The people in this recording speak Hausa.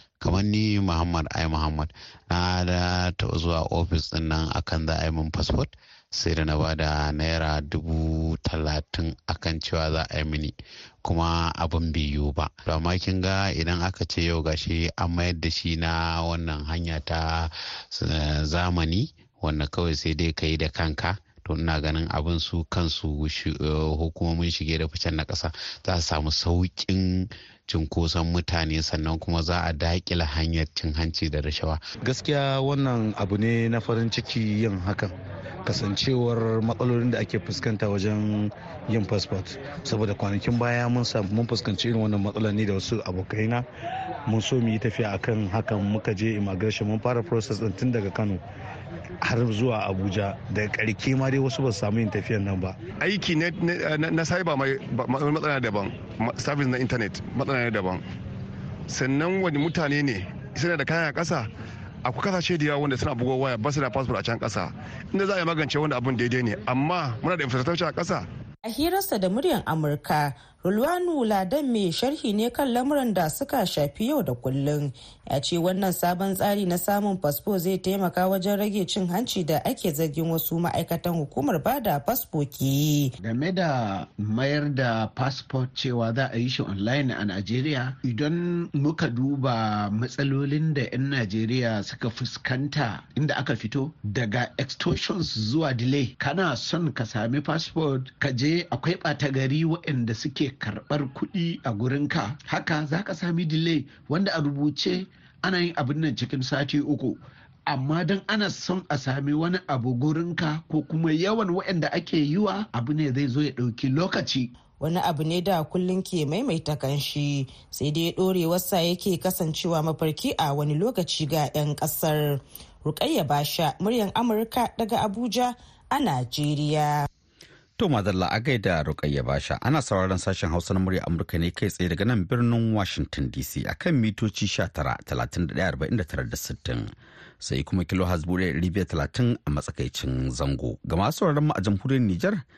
kamar ni muhammad ai muhammad na da zuwa ofis ɗin nan akan za a yi min fasfot. Sai da na ba da naira dubu talatin akan cewa za a yi mini kuma abin bai yiwu ba. To amma kin ga idan aka ce yau gashi an mayar da shi na wannan hanya ta zamani wanda kawai sai dai ka yi da kanka to ina ganin abin su kansu hukumomin shige da ficen na ƙasa za su samu sauƙin cunkoson mutane sannan kuma za a daƙila hanyar cin hanci da rashawa. gaskiya wannan abu ne na farin ciki yin hakan kasancewar matsalolin da ake fuskanta wajen yin fasfot saboda kwanakin baya mun mun fuskanci irin wannan matsalar ne da wasu abokaina. Mun so mu yi tafiya akan hakan muka je immigration mun fara process din tun daga kano. Har zuwa abuja. Da karke ma dai wasu ba su samu yin tafiyan nan ba. Aiki na cyber mai matsala daban. Service na internet matsala ne daban. Sannan wani mutane ne suna da kayan kasa akwai ƙasashe da yawa wanda suna bugo waya ba su da passport a can kasa inda za a yi magance wanda abun daidai ne amma muna da infrastructure a kasa a hirarsa da muryar amurka Rulwanu Ladan mai sharhi ne kan lamuran da suka shafi yau da kullum ya ce wannan sabon tsari na samun fasfo zai taimaka wajen rage cin hanci da ake zargin wasu ma'aikatan hukumar ba da fasfo ke yi. Game da mayar da fasfo cewa za a yi shi online a Najeriya idan muka duba matsalolin da 'yan Najeriya suka fuskanta inda aka fito daga extortions zuwa delay kana son ka sami fasfo ka je akwai ɓata gari waɗanda suke karɓar kuɗi a gurinka haka za ka sami delay wanda a rubuce ana yin abin nan cikin sati uku. Amma don ana son a sami wani abu gurinka ko kuma yawan waɗanda ake yiwa abu ne zai zo ya ɗauki lokaci. Wani abu ne da kullum ke maimaita kanshi sai dai ɗorewarsa yake kasancewa mafarki a wani lokaci ga 'yan ƙasar. Rukayya basha muryan amurka daga abuja a najeriya. To madalla a gaida Rukayya Basha ana sauraron sashen Hausa na murya Amurka ne kai tsaye daga nan birnin Washington DC akan mitoci 19,31,49,60 sai kuma kilo talatin a matsakaicin zango. Ga masu sauraron mu a jamhuriyar Nijar